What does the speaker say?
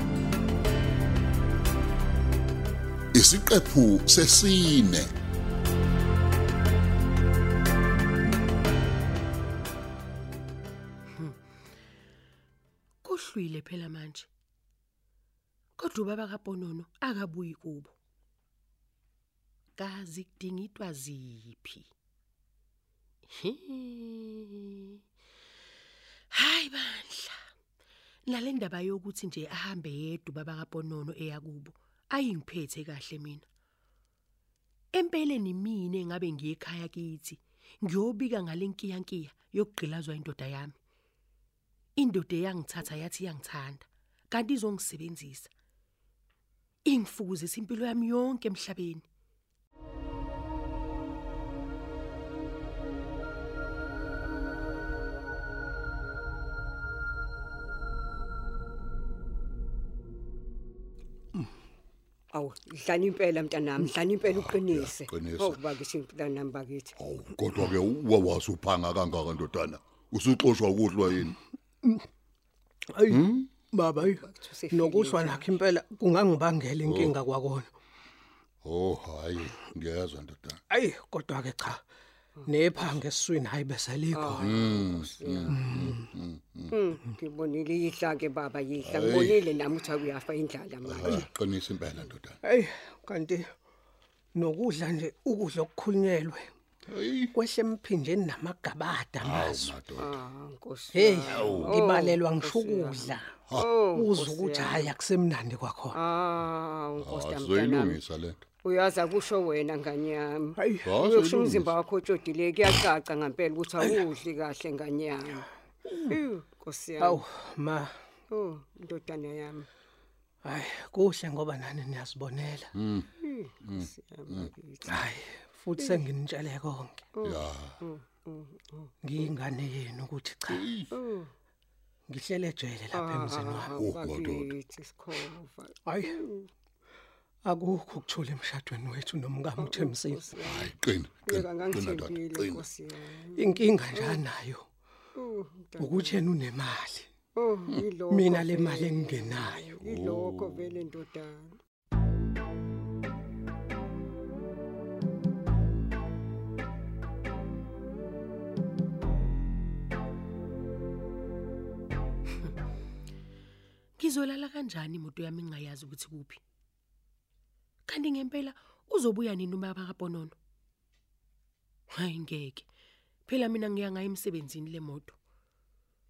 Isiqephu sesine. kuhlwile phela manje kodwa ubaba kaponono akabuyi kubo kazi kudingidwa ziphi hayi bandla nale ndaba yokuthi nje ahambe yedwa ubaba kaponono eyakubo ayingiphethe kahle mina empeleni mina engabe ngiye ekhaya kithi ngiyobika ngalenkiyankiya yokugqilazwa indoda yami indoda eyangithatha yathi iyangithanda kanti izongisebenzisa ingifukuzisa impilo yami yonke emhlabeni Awu, dlala impela mntanami, dlala impela uqinise. uyaqinisa. bakithi mntanami bakithi. Awu kodwa ke uwawase uphanga kangaka ndodana. Usuxoshwa ukudlwa yini? Ayi baba ayi. usefile nokuhlwa lakhe impela kungangibangela inkinga kwakona. Oh hayi, ngiyazwa ndodana. Ayi kodwa ke cha. Nephange esiswini hayi bese likho. Ngibonile ihla ke baba, ihla. Ngibonile nami uthi akuyafa indlala manje. Qinisa impela ndodana. Ah. Ayi kanti nokudla nje ukudla okukhulunyelwe Hey, kwehle emphinjeni namagabada mazo. madodana. Ah, Nkosi. Hey yami. ngibalelwa Oh, ngisho Nkosi yami. ukudla. Oh, Uza Nkosi ukuthi yami. hayi akusemnandi kwakhona. Ah, Nkosi yami, mntanami. Azoyilungisa lento. Uyaza kusho wena nganyami. Hayi Uyokusho Azoyilungisa. umzimba wakho otshotile kuyacaca ngempela ukuthi awudli kahle nganyami. Ew, Nkosi yami. Mm. awu ma Oh, ndodana yami. hayi kuhle ngoba nani niyazibonela. Mm. Mm. Nkosi yami bakithi. Hayi futhi senginitshele konke. Ya. ngiyingane yenu ukuthi cha Oh. ngihlele ejele lapha emzini wami Oh, Ah, bakithi sikhova. hayi akukho ukuthula emshadweni wethu nomkami uThemsisi Hayi qina. Yeka qina, Qina ndodana. ngangithembile Qina. Nkosi yami. inkinga njanayo Oh, mntanami. ukuthi yena unemali Oh, yilokho. mina le vele. mali engenayo Yilokho vele ndodana. ngizolala kanjani imoto yami ngingayazi ukuthi kuphi kanti ngempela uzobuya nini ubaba kaponono hayi ngeke phela mina ngiya ngaye emsebenzini lemoto